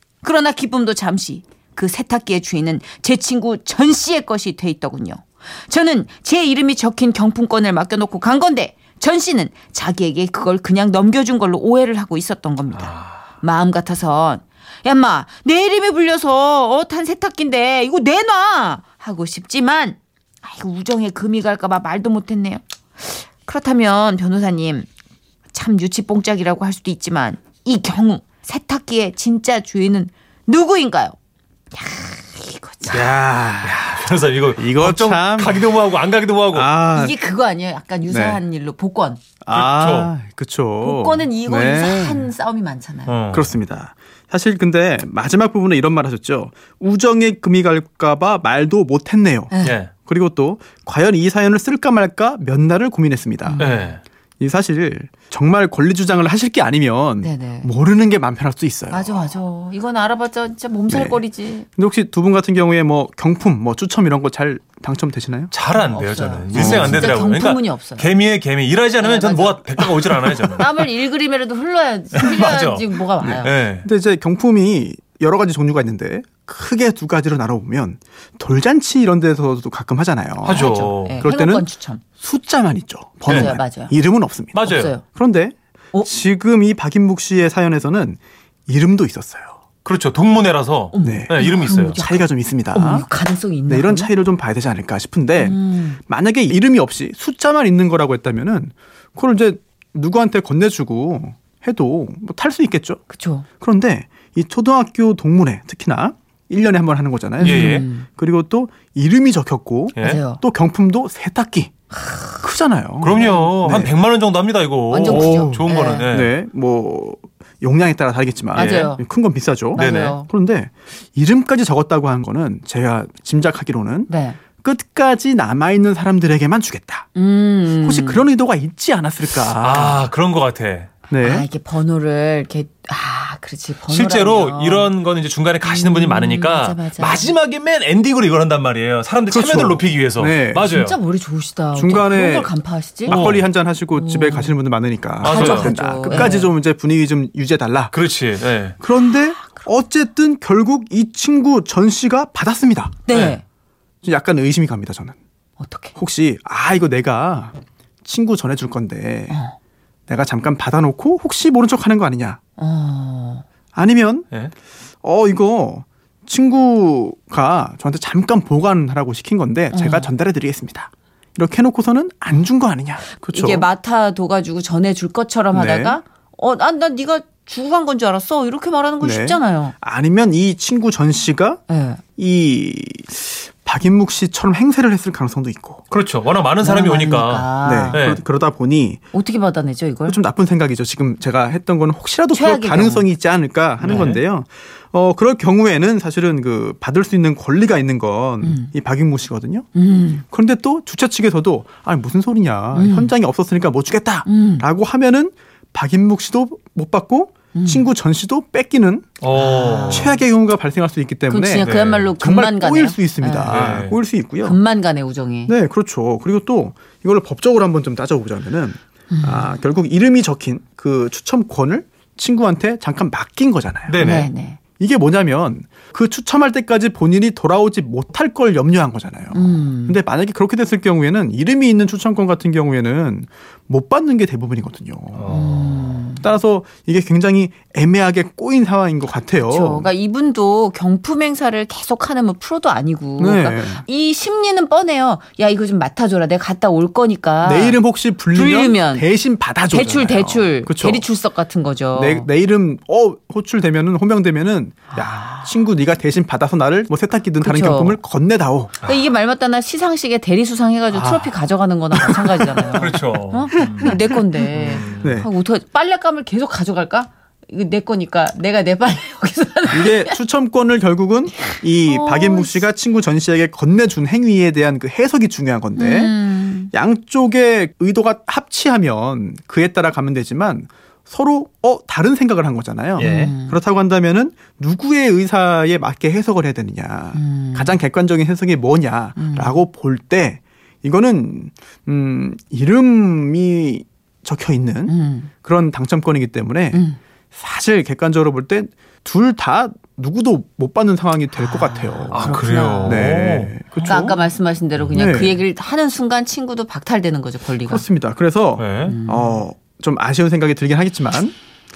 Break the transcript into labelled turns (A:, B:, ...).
A: 그러나 기쁨도 잠시 그 세탁기의 주인은 제 친구 전 씨의 것이 돼 있더군요. 저는 제 이름이 적힌 경품권을 맡겨놓고 간 건데 전 씨는 자기에게 그걸 그냥 넘겨준 걸로 오해를 하고 있었던 겁니다. 마음 같아선 야마 내 이름이 불려서 어 탄 세탁기인데 이거 내놔 하고 싶지만 아이고 우정에 금이 갈까봐 말도 못했네요. 그렇다면 변호사님 참 유치뽕짝이라고 할 수도 있지만 이 경우 세탁기의 진짜 주인은 누구인가요? 야, 이거 참.
B: 야,
C: 변호사님 이거
B: 이거
C: 걱정
B: 참.
C: 가기도 뭐하고 안 가기도 뭐하고.
B: 아, 네.
A: 이게 그거 아니에요? 약간 유사한 일로 복권.
B: 아, 그쵸.
A: 복권은 이거
B: 네.
A: 유사한 싸움이 많잖아요.
C: 어.
B: 그렇습니다. 사실 근데 마지막 부분에 이런 말 하셨죠. 우정에 금이 갈까봐 말도 못했네요.
C: 예.
B: 그리고 또 과연 이 사연을 쓸까 말까 몇 날을 고민했습니다.
A: 네.
C: 예.
B: 이 사실 정말 권리 주장을 하실 게 아니면
A: 네네.
B: 모르는 게 마음 편할 수도 있어요.
A: 맞아 맞아. 이건 알아봤자 진짜
B: 네.
A: 몸살거리지.
B: 근데 혹시 두 분 같은 경우에 뭐 경품, 뭐 추첨 이런 거 잘 당첨되시나요?
C: 잘 안 돼요,
A: 없어요.
C: 저는. 일생 안
A: 진짜
C: 되더라고요. 그러니까
A: 경품운이 없어요.
C: 개미의 개미. 일하지 않으면
A: 네,
C: 전
A: 맞아.
C: 뭐가 대가가 오질 않아요, 저는.
A: 땀을 일그림이라도 흘러야지. 흘려야지 뭐가 와요.
B: 네.
C: 예.
B: 근데 이제 경품이 여러 가지 종류가 있는데 크게 두 가지로 나눠보면 돌잔치 이런 데서도 가끔 하잖아요.
C: 하죠.
A: 예,
B: 그럴 때는
A: 행운권 추첨.
B: 숫자만 있죠. 번호만.
A: 맞아요, 맞아요.
B: 이름은 없습니다.
C: 맞아요.
A: 없어요.
B: 그런데
A: 어?
B: 지금 이 박인묵 씨의 사연에서는 이름도 있었어요.
C: 그렇죠. 동문회라서
A: 음.
B: 네.
C: 네, 이름이 있어요.
B: 차이가 좀 있습니다.
A: 어머, 이거 가능성이 있나?
B: 아. 네, 이런
A: 그러면?
B: 차이를 좀 봐야 되지 않을까 싶은데
A: 음.
B: 만약에 이름이 없이 숫자만 있는 거라고 했다면은 그걸 이제 누구한테 건네주고 해도 뭐 탈 수 있겠죠.
A: 그쵸.
B: 그런데 이 초등학교 동문회 특히나 1년에 한 번 하는 거잖아요. 음.
C: 예, 예.
B: 그리고 또 이름이 적혔고
C: 예.
A: 맞아요.
B: 또 경품도 세탁기 크잖아요.
C: 그럼요.
B: 네.
C: 한 100만 원 정도 합니다, 이거.
A: 완전 크죠.
C: 좋은
A: 네.
C: 거는. 네.
B: 네, 뭐 용량에 따라 다르겠지만 예,
A: 맞아요.
B: 큰 건 비싸죠.
C: 네.
A: 맞아요.
B: 그런데 이름까지 적었다고 한 거는 제가 짐작하기로는
A: 네.
B: 끝까지 남아 있는 사람들에게만 주겠다.
A: 음.
B: 혹시 그런 의도가 있지 않았을까?
C: 아, 그런 것 같아.
B: 네.
A: 아, 이게 번호를 이렇게 아, 그렇지. 번호
C: 실제로 이런 건 이제 중간에 가시는 분이
A: 음,
C: 많으니까
A: 맞아, 맞아.
C: 마지막에 맨 엔딩으로 이걸 한단 말이에요. 사람들
B: 그렇죠.
C: 참여도를 높이기 위해서.
B: 네.
C: 맞아요.
A: 진짜 머리 좋으시다. 어떻게
B: 중간에
A: 그런 걸 간파하시지?
C: 막-
B: 막걸리
C: 어.
B: 한 잔 하시고 집에 가시는 분들 많으니까
C: 맞아요.
B: 가져야 된다.
A: 가죠.
B: 끝까지
A: 예.
B: 좀 이제 분위기 좀 유지해 달라.
C: 그렇지. 네.
B: 그런데
A: 아,
B: 어쨌든 결국 이 친구 전 씨가 받았습니다.
A: 네.
C: 네.
B: 좀 약간 의심이 갑니다. 저는
A: 어떻게?
B: 혹시 아 이거 내가 친구 전해줄 건데
A: 어.
B: 내가 잠깐 받아놓고 혹시 모른 척하는 거 아니냐?
A: 어.
B: 아니면
C: 네.
B: 어 이거 친구가 저한테 잠깐 보관하라고 시킨 건데
A: 음.
B: 제가 전달해드리겠습니다. 이렇게 해놓고서는 안 준 거 아니냐? 그렇죠.
A: 이게 맡아둬 가지고 전해 줄 것처럼
B: 네.
A: 하다가 어, 난, 난 네가 주고 간 건 줄 알았어. 이렇게 말하는 건
B: 네.
A: 쉽잖아요.
B: 아니면 이 친구 전 씨가
A: 예.
B: 이 박인묵 씨처럼 행세를 했을 가능성도 있고.
C: 그렇죠. 워낙 많은 사람이
A: 너무
C: 오니까.
A: 많으니까.
B: 네.
C: 네.
B: 그러, 그러다 보니
A: 어떻게 받아내죠, 이걸?
B: 좀 나쁜 생각이죠. 지금 제가 했던 건 혹시라도 그럴
A: 최악의
B: 가능성이 있지 않을까 하는
C: 네.
B: 건데요. 어, 그럴 경우에는 사실은 그 받을 수 있는 권리가 있는 건 이 박인무 씨거든요.
A: 음.
B: 그런데 또 주최 측에서도 아니 무슨 소리냐
A: 음.
B: 현장이 없었으니까 못 주겠다라고
A: 음.
B: 하면은 박인묵 씨도 못 받고 친구 전 씨도 뺏기는
A: 아.
C: 어.
B: 최악의 경우가 발생할 수 있기
A: 그럼
B: 때문에
A: 진짜
C: 네.
A: 그야말로
B: 정말
A: 금만 가네요. 예.
B: 꼬일 수 있습니다.
C: 네.
B: 꼬일 수 있고요.
A: 금만 가네 우정이.
B: 네, 그렇죠. 그리고 또 이걸 법적으로 한번 좀 따져보자면은 아, 결국 이름이 적힌 그 추첨권을 친구한테 잠깐 맡긴 거잖아요.
C: 네네.
A: 네,
B: 이게 뭐냐면 그 추첨할 때까지 본인이 돌아오지 못할 걸 염려한 거잖아요.
A: 음.
B: 근데 만약에 그렇게 됐을 경우에는 이름이 있는 추천권 같은 경우에는 못 받는 게 대부분이거든요.
A: 음.
C: 어.
B: 따라서 이게 굉장히 애매하게 꼬인 상황인 것 같아요.
A: 그렇죠. 그러니까 이분도 경품 행사를 계속하는 뭐 프로도 아니고
B: 네.
A: 그러니까 이 심리는 뻔해요. 야 이거 좀 맡아줘라. 내가 갔다 올 거니까.
B: 내 이름 혹시 불리면,
A: 불리면
B: 대신 받아줘.
A: 대출 대출
B: 그렇죠.
A: 대리 출석 같은 거죠. 그러니까
B: 내, 내 이름 어 호출되면은 호명되면은 야 친구 네가 대신 받아서 나를 뭐 세탁기든 다른
A: 아. 그쵸.
B: 경품을 건네다오.
A: 그러니까 이게 말마따나 시상식에 대리 수상해가지고
B: 아.
A: 트로피 가져가는 거나 마찬가지잖아요.
C: 그렇죠.
A: 어? 이거 내 건데.
B: 네.
A: 아, 어떡하지? 빨랫감을 계속 가져갈까? 이거 내 거니까 내가 내 빨래 여기서 하는
B: 이게 추첨권을 결국은 이
A: 어,
B: 박인묵 씨가 친구 전 씨에게 건네준 행위에 대한 그 해석이 중요한 건데
A: 음.
B: 양쪽의 의도가 합치하면 그에 따라 가면 되지만 서로 어 다른 생각을 한 거잖아요.
C: 예.
A: 음.
B: 그렇다고 한다면은 누구의 의사에 맞게 해석을 해야 되느냐,
A: 음.
B: 가장 객관적인 해석이 뭐냐라고 볼 때 이거는 음 이름이 적혀 있는
A: 음.
B: 그런 당첨권이기 때문에
A: 음.
B: 사실 객관적으로 볼 때 둘 다 누구도 못 받는 상황이 될 것 같아요.
C: 아,
A: 그렇구나.
C: 그래요.
B: 네, 그렇죠.
A: 그러니까 아까 말씀하신 대로 그냥
B: 네.
A: 그 얘기를 하는 순간 친구도 박탈되는 거죠 권리가.
B: 그렇습니다. 그래서
C: 네.
A: 음.
B: 어, 좀 아쉬운 생각이 들긴 하겠지만